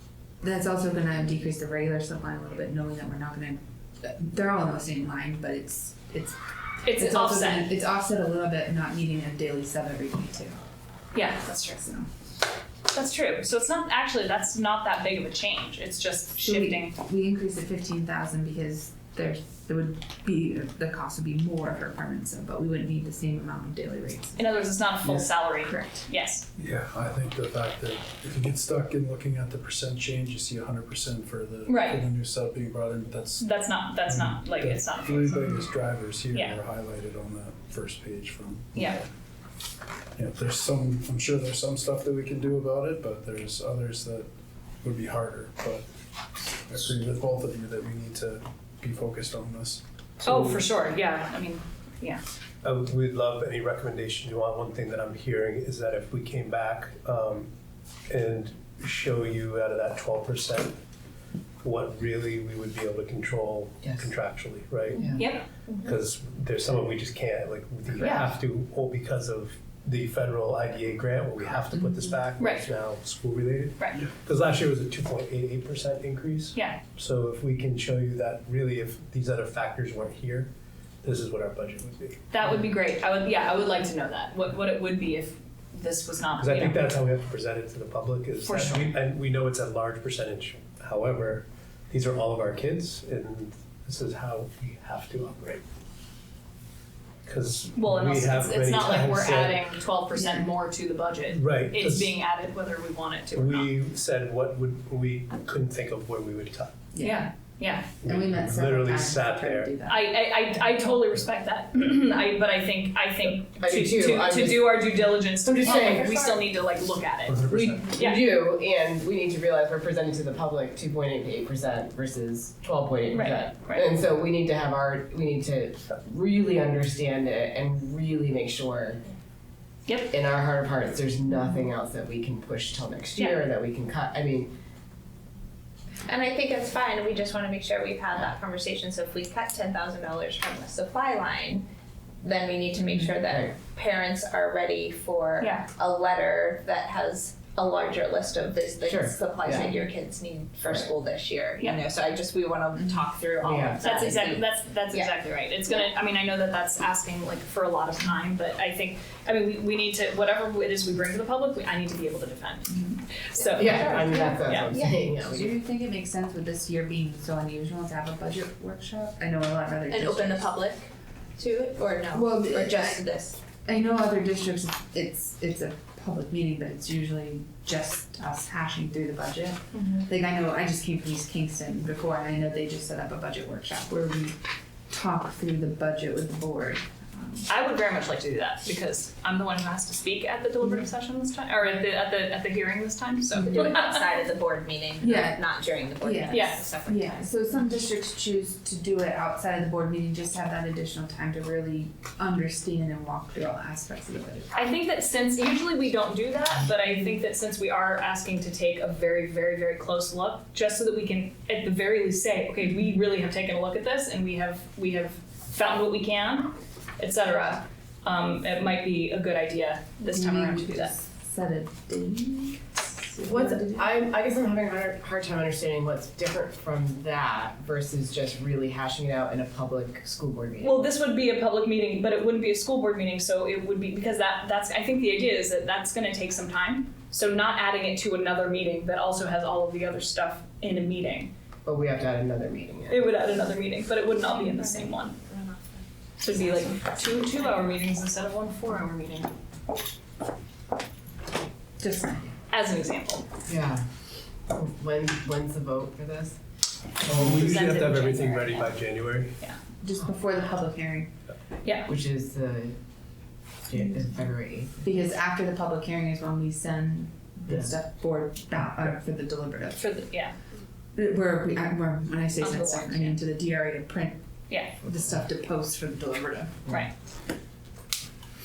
that's also gonna decrease the regular sub line a little bit, knowing that we're not gonna, they're all on the same line, but it's, it's. It's, also offset. gonna- It's offset a little bit, not needing a daily sub every week too, yeah, that's true. so. That's true. So it's not actually that's not that big of a change. It's just Should we- shifting. We increased it fifteen thousand because there's, there would be, the cost would be more for a permanent sub, but we wouldn't need the same amount of daily rates. In other words, it's not a full Yeah. salary. Correct. Yes. Yeah, I think the fact that if you get stuck in looking at the percent change, you see hundred percent for the Right. for the new sub being brought in, but that's That's not that's not like it's not. the three biggest drivers here Yeah. are highlighted on that first page from. Yeah. Yeah, there's some, I'm sure there's some stuff that we can do about it, but there's others that would be harder, but I agree with both of you that we need to be focused on this. Oh, for sure. Yeah. I mean, Um, we'd love any recommendation you want. One thing that I'm hearing is that if we came back um, and show you out of that 12%, what really we would be able to control Yes. contractually, right? Yeah. yep. Because there's some of we just can't, like, we either Yeah. have to, or because of the federal IDA grant, where we have to put this back, which is Right. now school related. Right. Yeah. Because last year was a 2.88% increase. Yeah. So if we can show you that really, if these other factors weren't here, this is what our budget would be. That would be great. I would yeah, I would like to know that. What what it would be if this was not Because I you think know. that's how we have to present it to the public is For that sure. we, and we know it's a large percentage. However, these are all of our kids and this is how we have to operate. Because well, and we also have it's, it's many not like times we're said- adding twelve percent more to the budget. Right. It's 'cause being added whether we want it to or not. We said what would, we couldn't think of where we would cut. Yeah. Yeah. And we met several Literally times to sat try to there. do that. I, I, I, I totally respect that. I, but I think I think I to, do too. to, I'm to just- do our due diligence, I'm just we- saying. we still need to like look at it. 100%. We, Yeah. we do, and we need to realize we're presenting to the public two point eight eight percent versus twelve point eight percent. Right, right. And so we need to have our, we need to really understand it and really make sure Yep. in our heart of hearts, there's nothing else that we can push till next Yeah. year that we can cut. I mean, And I think it's fine, we just wanna make sure we've had that conversation, so if we cut ten thousand dollars from the supply line, then we need to make sure that parents are ready for Yeah. a letter that has a larger list of this, the Sure. supplies Yeah. that your kids need for Right. Mm-hmm. school this year, you Yeah. know, so I just, we wanna talk through all Yeah. of that. That's exactly and- that's that's Yeah. exactly right. It's gonna. I mean, I know that that's asking like for a lot of time, but I think I mean we, we need to whatever it is we bring to the public, we, I need to be able to defend. So yeah, I mean, that's, that's what I'm Yeah. saying, yeah, we Do you think it makes sense with this year being so unusual to have a budget workshop? I know a lot of other And open the districts. public to it, or no, Well, or the- just this? I know other districts, it's, it's a public meeting, but it's usually just us hashing through the budget. Like I know, I just came from East Kingston before, and I know they just set up a budget workshop where we talk through the budget with the board. I would very much like to do that because I'm the one who has to speak at the deliberative session this time, or at the at the at the hearing this time. So Do it outside of the board meeting, Yeah. not during the board Yeah. meeting, Yeah. it's a separate Yeah, so some districts choose to do it outside of the board meeting, just to have that additional time to really understand and walk through all aspects of the budget. I think that since usually we don't do that, but I think that since we are asking to take a very, very, very close look, just so that we can at the very least say, okay, we really have taken a look at this and we have we have found what we can, etc. Um, it might be a good idea this time Maybe around we to do could that. Set a date. What's I'm, I guess I'm having a hard, hard time understanding what's different from that versus just really hashing it out in a public school board meeting. Well, this would be a public meeting, but it wouldn't be a school board meeting, so it would be because that that's I think the idea is that that's going to take some time. So not adding it to another meeting that also has all of the other stuff in a meeting. but we have to add another meeting. in. It would add another meeting, but it would not be in the same one. So it'd be like two two hour meetings instead of one four hour meeting, Just, as an example. Yeah. When when's the vote for this? Oh, We usually have to have Presented in everything January. ready by January. just before the public hearing, Which is the Jan- is February eighth. because after the public hearing is when we send the Yeah. stuff board ba- uh, for the deliberative. For the yeah. Where we, I- where, when I say On the send stuff, I warrant, mean to the DRA to print. Yeah. The stuff to post for the deliberative. Right.